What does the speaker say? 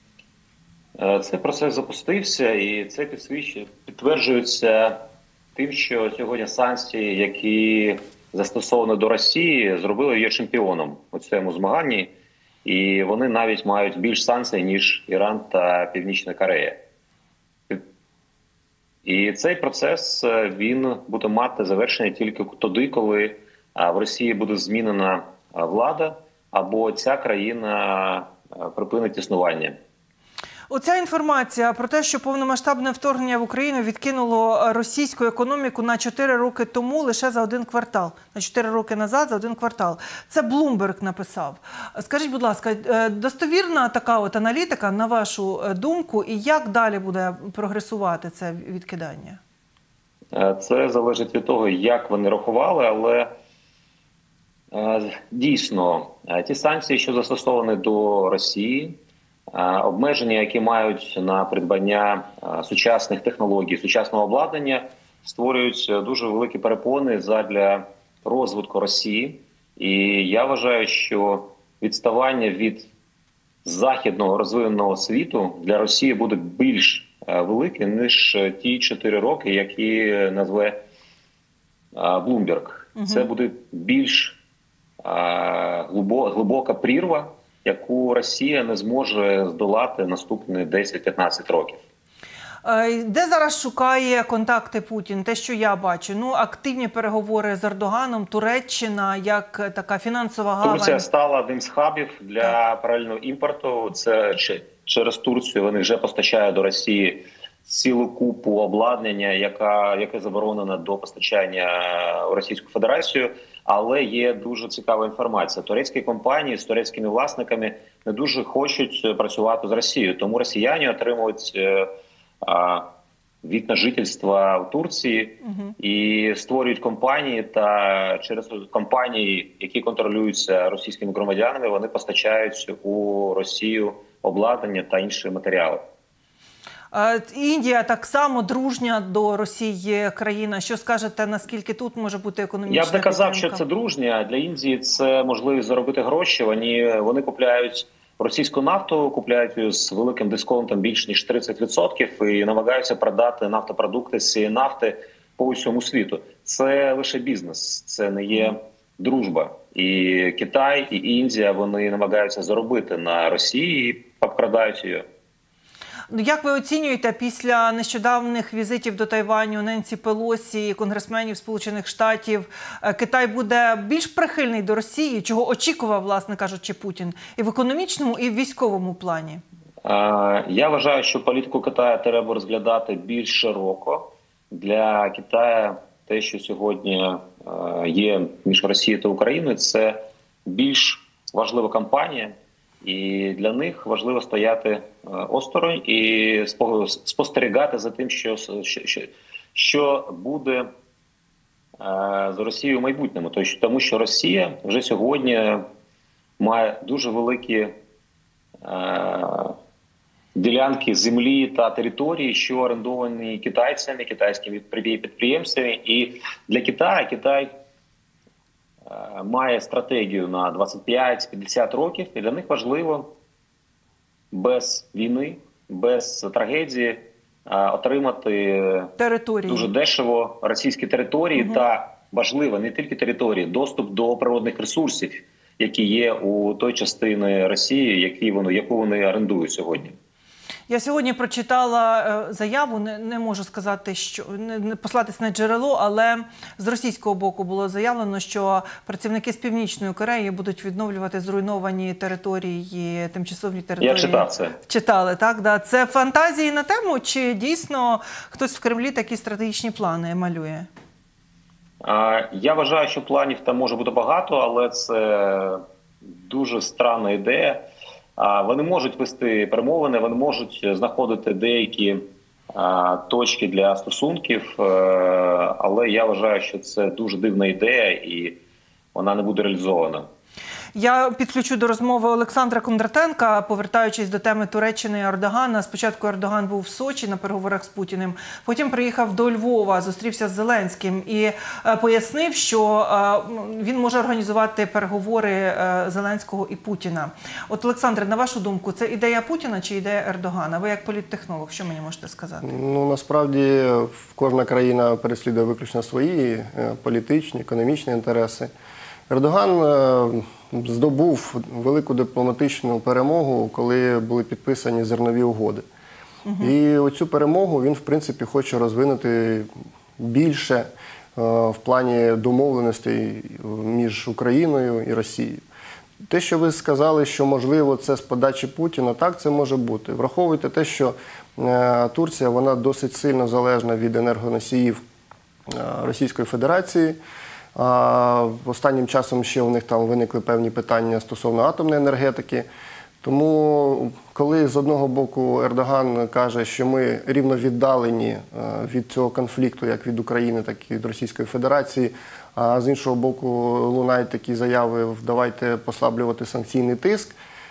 Е, цей процес запустився, і це підтверджується тим, що сьогодні санкції, які застосовані до Росії, зробили її чемпіоном у цьому змаганні, і вони навіть мають більш санкцій ніж Іран та Північна Корея. І цей процес е, він буде мати завершення тільки тоді, коли в Росії буде змінена влада, або ця країна припинить існування. Оця інформація про те, що повномасштабне вторгнення в Україну відкинуло російську економіку на 4 роки тому лише за один квартал, на 4 роки назад за один квартал. Це Блумберг написав. Скажіть, будь ласка, е, достовірна така от аналітика, на вашу е, думку, і як далі буде прогресувати це відкидання? Е, це залежить від того, як вони рахували, але дійсно, е, ті санкції, що застосовані до Росії, е, обмеження, які мають на придбання сучасних технологій, сучасного обладнання, створюють дуже великі перепони задля розвитку Росії. І я вважаю, що відставання від західного розвиненого світу для Росії буде більш велике ніж ті чотири роки, які назве Блумберг. Це буде більш глибока прірва, яку Росія не зможе здолати наступні 10-15 років. Е, де зараз шукає контакти Путін? Те, що я бачу, ну активні переговори з Ердоганом, Туреччина як така фінансова гавань. Турція стала одним з хабів для так. паралельного імпорту. Це через Турцію. Вони вже постачають до Росії цілу купу обладнання, яка яке заборонено до постачання в Російську Федерацію. Але є дуже цікава інформація. Турецькі компанії з турецькими власниками не дуже хочуть працювати з Росією, тому росіяни отримують е, від на жительства в Турції угу. і створюють компанії. Та через компанії, які контролюються російськими громадянами, вони постачають у Росію обладнання та інші матеріали. Індія так само дружня до Росії країна. Що скажете, наскільки тут може бути економічна Я б не казав, що це дружня для Індії. Це можливість заробити гроші. Вони вони купляють російську нафту, купляють з великим дисконтом більш ніж 30% і намагаються продати нафтопродукти з цієї нафти по усьому світу. Це лише бізнес, це не є дружба. І Китай і Індія вони намагаються заробити на Росії і обкрадають її. Ну, як ви оцінюєте після нещодавних візитів до Тайваню Ненсі Пелосі, конгресменів Сполучених Штатів, е, Китай буде більш прихильний до Росії, чого очікував, власне кажучи, Путін, і в економічному, і в військовому плані? Я вважаю, що політику Китаю треба розглядати більш широко для Китаю. Те, що сьогодні є між Росією та Україною, це більш важлива кампанія і для них важливо стояти е, осторонь і спостерігати за тим, що що, що буде е, з Росією в майбутньому. Тому що Росія вже сьогодні має дуже великі е, ділянки землі та території, що орендовані китайцями, китайськими підприємцями, і для Китаю Китай. Е, має стратегію на 25-50 років, і для них важливо без війни, без трагедії е, отримати території дуже дешево російські території угу. та важливо не тільки території, доступ до природних ресурсів, які є у той частини Росії, які вони яку вони орендують сьогодні. Я сьогодні прочитала е, заяву, не не можу сказати, що не, не послатись на джерело, але з російського боку було заявлено, що працівники з північної Кореї будуть відновлювати зруйновані території, тимчасові території. Я читав це. Читали так. Да це фантазії на тему, чи дійсно хтось в Кремлі такі стратегічні плани малює? Я вважаю, що планів там може бути багато, але це дуже странна ідея. Вони можуть вести перемовини, вони можуть знаходити деякі точки для стосунків, е, але я вважаю, що це дуже дивна ідея і вона не буде реалізована. Я підключу до розмови Олександра Кондратенка, повертаючись до теми Туреччини і Ердогана. Спочатку Ердоган був в Сочі на переговорах з Путіним, потім приїхав до Львова, зустрівся з Зеленським і е, пояснив, що е, він може організувати переговори е, Зеленського і Путіна. От, Олександре, на вашу думку, це ідея Путіна чи ідея Ердогана? Ви як політтехнолог, що мені можете сказати? Ну насправді кожна країна переслідує виключно свої політичні, економічні інтереси. Ердоган е, здобув велику дипломатичну перемогу, коли були підписані зернові угоди. І оцю перемогу він, в принципі, хоче розвинути більше е, в плані домовленостей між Україною і Росією. Те, що ви сказали, що можливо це з подачі Путіна, так це може бути. Враховуйте те, що е, Турція вона досить сильно залежна від енергоносіїв Російської Федерації. Останнім часом ще у них там виникли певні питання стосовно атомної енергетики. Тому, коли з одного боку Ердоган каже, що ми рівно віддалені е, від цього конфлікту, як від України, так і від Російської Федерації, а з іншого боку, лунають такі заяви давайте послаблювати санкційний тиск,